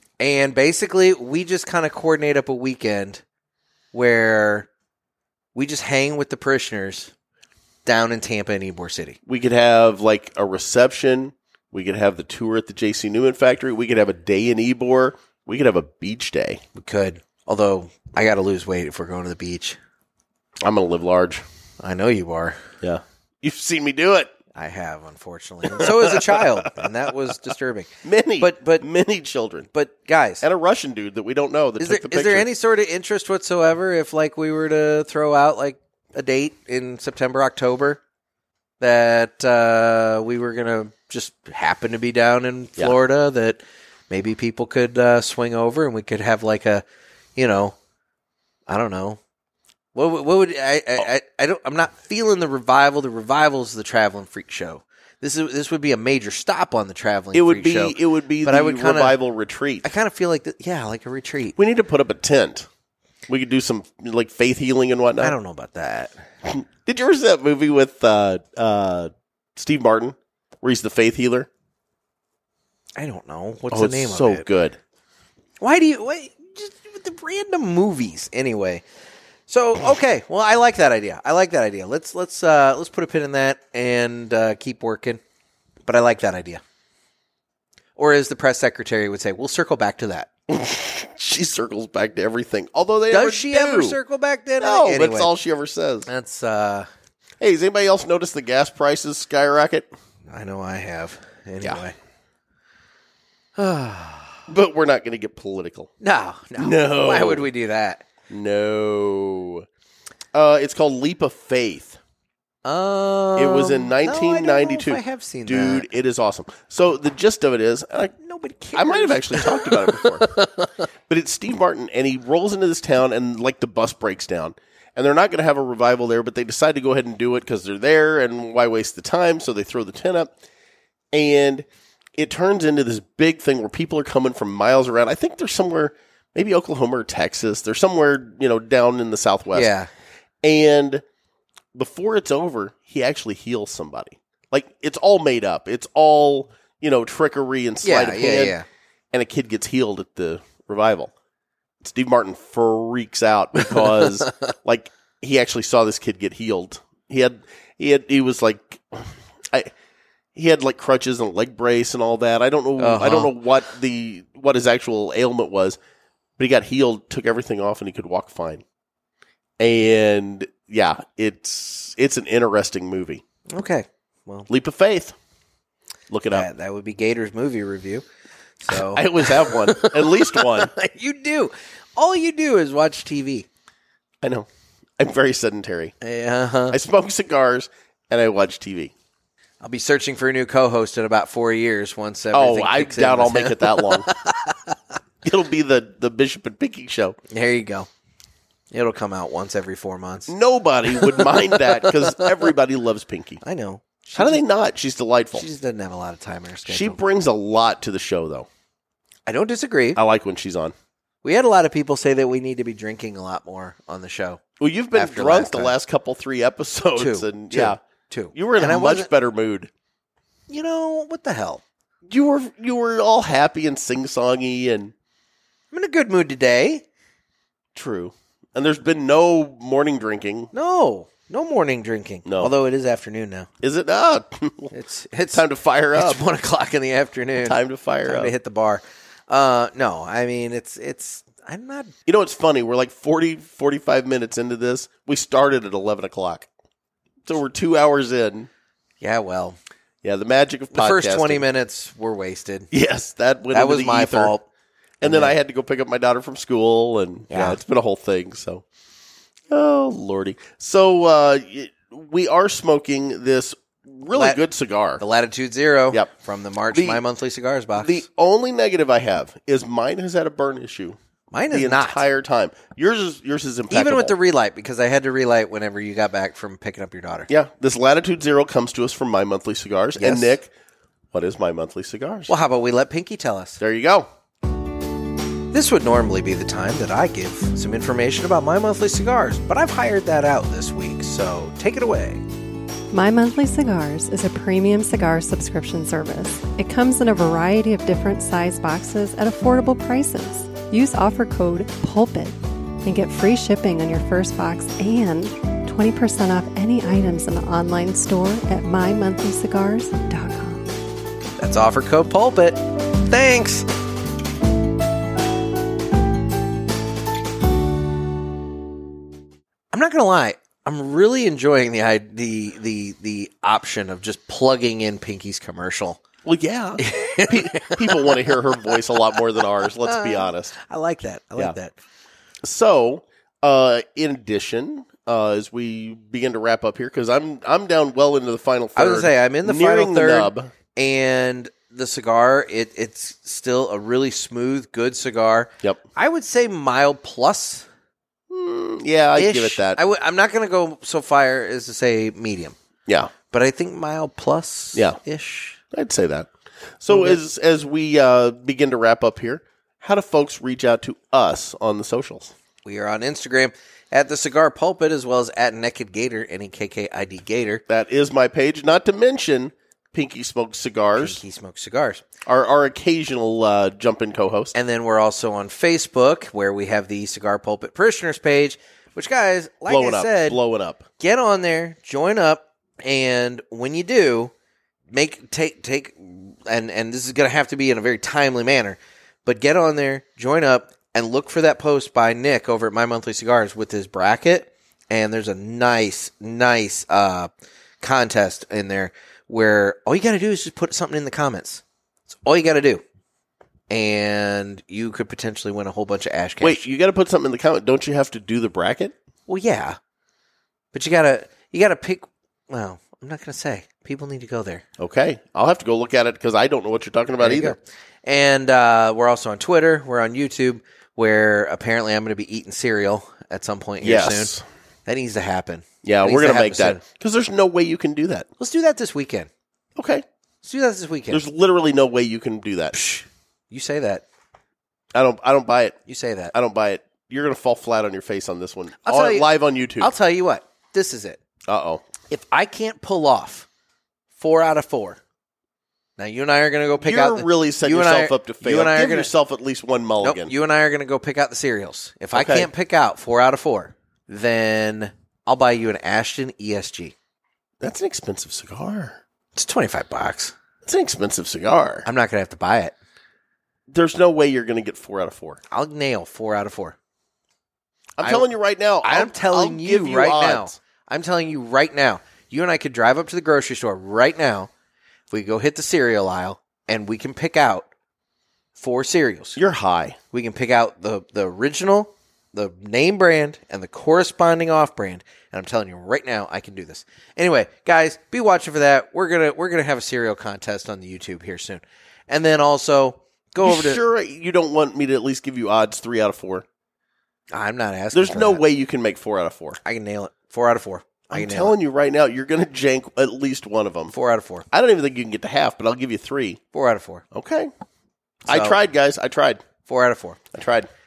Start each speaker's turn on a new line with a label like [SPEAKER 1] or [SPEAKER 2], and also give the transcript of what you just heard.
[SPEAKER 1] And basically, we just kind of coordinate up a weekend where we just hang with the parishioners down in Tampa and Ybor City.
[SPEAKER 2] We could have like a reception. We could have the tour at the JC Newman factory. We could have a day in Ebor. We could have a beach day.
[SPEAKER 1] We could, although I got to lose weight if we're going to the beach.
[SPEAKER 2] I'm going to live large.
[SPEAKER 1] I know you are.
[SPEAKER 2] Yeah. You've seen me do it.
[SPEAKER 1] I have, unfortunately. And so as a child, and that was disturbing.
[SPEAKER 2] Many,
[SPEAKER 1] But- but-
[SPEAKER 2] many children,
[SPEAKER 1] But guys,
[SPEAKER 2] and a Russian dude that we don't know that
[SPEAKER 1] is
[SPEAKER 2] took
[SPEAKER 1] there,
[SPEAKER 2] the picture.
[SPEAKER 1] is there any sort of interest whatsoever if like we were to throw out like a date in september october that uh, we were gonna just happen to be down in
[SPEAKER 2] Yeah.
[SPEAKER 1] florida that maybe people could uh, swing over and we could have like a you know i don't know what, would- what would I,
[SPEAKER 2] Oh.
[SPEAKER 1] I, I i don't i'm not feeling the revival the revival's the traveling freak show this is this would be a major stop on the traveling
[SPEAKER 2] It would
[SPEAKER 1] freak
[SPEAKER 2] be
[SPEAKER 1] show.
[SPEAKER 2] it would be
[SPEAKER 1] But
[SPEAKER 2] the
[SPEAKER 1] I would kinda-
[SPEAKER 2] revival retreat.
[SPEAKER 1] i kind of feel like the, yeah like a retreat
[SPEAKER 2] we need to put up a tent. We could do some like faith healing and whatnot.
[SPEAKER 1] i don't know about that
[SPEAKER 2] Did you ever see that movie with uh, uh, Steve Martin where he's the faith healer?
[SPEAKER 1] I don't know what's
[SPEAKER 2] oh,
[SPEAKER 1] the name
[SPEAKER 2] it's so
[SPEAKER 1] of it.
[SPEAKER 2] good.
[SPEAKER 1] Why do you why just with the random movies anyway? So okay, well I like that idea. I like that idea. Let's let's uh, let's put a pin in that and uh, keep working. But I like that idea. Or as the press secretary would say, we'll circle back to that.
[SPEAKER 2] She circles back to everything. Although they never
[SPEAKER 1] Does she
[SPEAKER 2] do.
[SPEAKER 1] ever circle back then?
[SPEAKER 2] No,
[SPEAKER 1] anyway,
[SPEAKER 2] that's all she ever says.
[SPEAKER 1] that's uh,
[SPEAKER 2] Hey, has anybody else noticed the gas prices skyrocket?
[SPEAKER 1] I know I have. Anyway.
[SPEAKER 2] But we're not going to get political.
[SPEAKER 1] No, no.
[SPEAKER 2] No.
[SPEAKER 1] Why would we do that?
[SPEAKER 2] No. Uh, it's called Leap of Faith.
[SPEAKER 1] Um,
[SPEAKER 2] It was in
[SPEAKER 1] no, I don't know if
[SPEAKER 2] 1992.
[SPEAKER 1] I have seen that.
[SPEAKER 2] Dude, it is awesome. So the gist of it is, and I,
[SPEAKER 1] Nobody cares.
[SPEAKER 2] I might have actually talked about it before, but it's Steve Martin, and he rolls into this town, and like the bus breaks down, and they're not going to have a revival there, but they decide to go ahead and do it because they're there, and why waste the time? So they throw the tent up, and it turns into this big thing where people are coming from miles around. I think they're somewhere, maybe Oklahoma or Texas. They're somewhere you know down in the Southwest.
[SPEAKER 1] Yeah.
[SPEAKER 2] And before it's over, he actually heals somebody. Like it's all made up. It's all you know trickery and sleight
[SPEAKER 1] Yeah,
[SPEAKER 2] of
[SPEAKER 1] yeah,
[SPEAKER 2] hand.
[SPEAKER 1] yeah.
[SPEAKER 2] And a kid gets healed at the revival. Steve Martin freaks out because like he actually saw this kid get healed. He had he had he was like I He had like crutches and a leg brace and all that. I don't know. I don't
[SPEAKER 1] Uh-huh.
[SPEAKER 2] know what the what his actual ailment was, but he got healed, took everything off, and he could walk fine. And yeah, it's it's an interesting movie.
[SPEAKER 1] Okay. Well,
[SPEAKER 2] Leap of faith. Look it up.
[SPEAKER 1] that, that would be Gator's movie review. So
[SPEAKER 2] I always have one, at least one.
[SPEAKER 1] you do. All you do is watch TV.
[SPEAKER 2] I know. I'm very sedentary.
[SPEAKER 1] Uh-huh.
[SPEAKER 2] I smoke cigars and I watch TV.
[SPEAKER 1] I'll be searching for a new co-host in about four years. Once
[SPEAKER 2] Oh,
[SPEAKER 1] everything
[SPEAKER 2] I
[SPEAKER 1] kicks in
[SPEAKER 2] doubt
[SPEAKER 1] with
[SPEAKER 2] I'll make
[SPEAKER 1] him.
[SPEAKER 2] it that long. It'll be the the Bishop and Pinky show.
[SPEAKER 1] There you go. It'll come out once every four months.
[SPEAKER 2] Nobody would mind that because everybody loves Pinky.
[SPEAKER 1] I know. She
[SPEAKER 2] How do they not? She's delightful.
[SPEAKER 1] She just doesn't have a lot of time in her schedule.
[SPEAKER 2] she brings a lot to the show, though.
[SPEAKER 1] I don't disagree.
[SPEAKER 2] I like when she's on.
[SPEAKER 1] We had a lot of people say that we need to be drinking a lot more on the show.
[SPEAKER 2] Well, you've been
[SPEAKER 1] After
[SPEAKER 2] drunk
[SPEAKER 1] last
[SPEAKER 2] the
[SPEAKER 1] time.
[SPEAKER 2] last couple three episodes,
[SPEAKER 1] Two,
[SPEAKER 2] and
[SPEAKER 1] two,
[SPEAKER 2] yeah,
[SPEAKER 1] two.
[SPEAKER 2] you were in
[SPEAKER 1] And
[SPEAKER 2] a
[SPEAKER 1] I
[SPEAKER 2] much
[SPEAKER 1] wasn't-
[SPEAKER 2] better mood.
[SPEAKER 1] You know what the hell?
[SPEAKER 2] You were you were all happy and sing songy and
[SPEAKER 1] I'm in a good mood today.
[SPEAKER 2] true. And there's been no morning drinking,
[SPEAKER 1] No, no morning drinking.
[SPEAKER 2] No.
[SPEAKER 1] although it is afternoon now.
[SPEAKER 2] is it? Ah,
[SPEAKER 1] It's it's
[SPEAKER 2] time to fire up.
[SPEAKER 1] It's one o'clock in the afternoon.
[SPEAKER 2] Time to fire
[SPEAKER 1] Time
[SPEAKER 2] up.
[SPEAKER 1] to hit the bar. Uh, no, I mean it's it's. I'm not.
[SPEAKER 2] You know what's funny? We're like 40, 45 minutes into this. We started at 11 o'clock. So we're two hours in.
[SPEAKER 1] Yeah, well,
[SPEAKER 2] Yeah, the magic of podcasting.
[SPEAKER 1] the first twenty minutes were wasted.
[SPEAKER 2] Yes, that went
[SPEAKER 1] that
[SPEAKER 2] into
[SPEAKER 1] was
[SPEAKER 2] the
[SPEAKER 1] my
[SPEAKER 2] ether.
[SPEAKER 1] fault.
[SPEAKER 2] And then I had to go pick up my daughter from school. And yeah,
[SPEAKER 1] Yeah.
[SPEAKER 2] it's been a whole thing. So, oh, lordy. So uh, y- we are smoking this really
[SPEAKER 1] Let-
[SPEAKER 2] good cigar.
[SPEAKER 1] The Latitude Zero.
[SPEAKER 2] Yep.
[SPEAKER 1] From the March
[SPEAKER 2] The-
[SPEAKER 1] My Monthly Cigars box.
[SPEAKER 2] The only negative I have is mine has had a burn issue
[SPEAKER 1] Mine is
[SPEAKER 2] the
[SPEAKER 1] not.
[SPEAKER 2] entire time. Yours is yours is impeccable.
[SPEAKER 1] Even with the relight, because I had to relight whenever you got back from picking up your daughter.
[SPEAKER 2] Yeah, this Latitude Zero comes to us from My Monthly Cigars. And
[SPEAKER 1] Yes.
[SPEAKER 2] Nick, what is My Monthly Cigars?
[SPEAKER 1] Well, how about we let Pinky tell us?
[SPEAKER 2] There you go.
[SPEAKER 1] This would normally be the time that I give some information about my monthly cigars, but I've hired that out this week, so take it away.
[SPEAKER 3] My Monthly Cigars is a premium cigar subscription service. It comes in a variety of different size boxes at affordable prices. Use offer code PULPIT and get free shipping on your first box and 20% off any items in the online store at mymonthlycigars.com.
[SPEAKER 1] That's offer code pulpit. Thanks. I'm not gonna lie. I'm really enjoying the i- the the the option of just plugging in Pinky's commercial.
[SPEAKER 2] Well, yeah. Pe- people want to hear her voice a lot more than ours, let's
[SPEAKER 1] Uh.
[SPEAKER 2] be honest.
[SPEAKER 1] I like that. I like
[SPEAKER 2] Yeah.
[SPEAKER 1] that.
[SPEAKER 2] So, uh, in addition, uh, as we begin to wrap up here, because I'm I'm down well into the final third.
[SPEAKER 1] I was gonna say I'm in the
[SPEAKER 2] nearing
[SPEAKER 1] final third,
[SPEAKER 2] The nub.
[SPEAKER 1] and the cigar it it's still a really smooth, good cigar.
[SPEAKER 2] Yep.
[SPEAKER 1] I would say mild plus.
[SPEAKER 2] Mm, yeah, I give it that.
[SPEAKER 1] I w- I'm not going to go so far as to say medium,
[SPEAKER 2] yeah,
[SPEAKER 1] but I think mild plus.
[SPEAKER 2] Yeah.
[SPEAKER 1] ish.
[SPEAKER 2] I'd say that. So, as as we uh, begin to wrap up here, how do folks reach out to us on the socials?
[SPEAKER 1] We are on Instagram at the Cigar Pulpit as well as at Naked Gator, N E K K I D Gator.
[SPEAKER 2] That is my page. Not to mention Pinky Smokes Cigars,
[SPEAKER 1] He smokes cigars,
[SPEAKER 2] our our occasional uh, jump in co-host.
[SPEAKER 1] and then we're also on Facebook where we have the Cigar Pulpit Parishioners page. Which guys, like
[SPEAKER 2] blowing
[SPEAKER 1] I
[SPEAKER 2] up,
[SPEAKER 1] said,
[SPEAKER 2] blowing up.
[SPEAKER 1] get on there, join up, and when you do, make take take and and this is going to have to be in a very timely manner, but get on there, join up, and look for that post by Nick over at My Monthly Cigars with his bracket, and there's a nice nice uh contest in there where all you got to do is just put something in the comments. That's all you got to do. And you could potentially win a whole bunch of ash cash.
[SPEAKER 2] Wait, you got to put something in the comment. Don't you have to do the bracket?
[SPEAKER 1] Well, yeah, but you gotta you gotta pick. Well, I'm not gonna say. People need to go there.
[SPEAKER 2] Okay, I'll have to go look at it because I don't know what you're talking about
[SPEAKER 1] There you
[SPEAKER 2] either.
[SPEAKER 1] go. And uh, we're also on Twitter. We're on YouTube, where apparently I'm gonna be eating cereal at some point here
[SPEAKER 2] Yes.
[SPEAKER 1] soon. That needs to happen.
[SPEAKER 2] Yeah,
[SPEAKER 1] That needs
[SPEAKER 2] we're gonna
[SPEAKER 1] happen
[SPEAKER 2] make that
[SPEAKER 1] soon.
[SPEAKER 2] because there's no way you can do that.
[SPEAKER 1] Let's do that this weekend.
[SPEAKER 2] Okay,
[SPEAKER 1] Let's do that this weekend.
[SPEAKER 2] there's literally no way you can do that.
[SPEAKER 1] you say that.
[SPEAKER 2] I don't. I don't buy it.
[SPEAKER 1] You say that.
[SPEAKER 2] I don't buy it. You're gonna fall flat on your face on this one.
[SPEAKER 1] I'll
[SPEAKER 2] On-
[SPEAKER 1] tell you-
[SPEAKER 2] live on YouTube.
[SPEAKER 1] I'll tell you what. This is it.
[SPEAKER 2] uh oh.
[SPEAKER 1] If I can't pull off four out of four, now you and I are gonna go pick
[SPEAKER 2] You're
[SPEAKER 1] out. the-
[SPEAKER 2] really setting
[SPEAKER 1] you and I
[SPEAKER 2] yourself
[SPEAKER 1] are-
[SPEAKER 2] up to fail.
[SPEAKER 1] You and I
[SPEAKER 2] Give
[SPEAKER 1] are gonna
[SPEAKER 2] yourself at least one
[SPEAKER 1] Nope,
[SPEAKER 2] mulligan.
[SPEAKER 1] you and I are going to go pick out the cereals. If I
[SPEAKER 2] Okay.
[SPEAKER 1] can't pick out four out of four, then I'll buy you an Ashton E ESG.
[SPEAKER 2] That's an expensive cigar.
[SPEAKER 1] It's 25 bucks.
[SPEAKER 2] It's an expensive cigar.
[SPEAKER 1] I'm not going to have to buy it.
[SPEAKER 2] There's no way you're going to get four out of four.
[SPEAKER 1] I'll nail four out of four.
[SPEAKER 2] I'm
[SPEAKER 1] I-
[SPEAKER 2] telling you right now. I'll-
[SPEAKER 1] I'm telling
[SPEAKER 2] I'll
[SPEAKER 1] you,
[SPEAKER 2] give
[SPEAKER 1] right
[SPEAKER 2] odds.
[SPEAKER 1] now. I'm telling you right now. You and I could drive up to the grocery store right now. We go hit the cereal aisle and we can pick out four cereals.
[SPEAKER 2] You're high.
[SPEAKER 1] We can pick out the, the original, the name brand, and the corresponding off brand. And I'm telling you right now, I can do this. Anyway, guys, be watching for that. We're gonna we're gonna have a cereal contest on the YouTube here soon. And then also go
[SPEAKER 2] You
[SPEAKER 1] over to
[SPEAKER 2] sure you don't want me to at least give you odds three out of four?
[SPEAKER 1] I'm not asking.
[SPEAKER 2] There's
[SPEAKER 1] for
[SPEAKER 2] no
[SPEAKER 1] that.
[SPEAKER 2] way you can make four out of four.
[SPEAKER 1] I can nail it. Four out of four. I
[SPEAKER 2] I'm
[SPEAKER 1] can nail it.
[SPEAKER 2] telling you right now, you're going to jank at least one of them.
[SPEAKER 1] Four out of four.
[SPEAKER 2] I don't even think you can get to half, but I'll give you three.
[SPEAKER 1] Four out of four.
[SPEAKER 2] Okay. I
[SPEAKER 1] So-
[SPEAKER 2] tried, guys. I tried.
[SPEAKER 1] Four out of four.
[SPEAKER 2] I tried.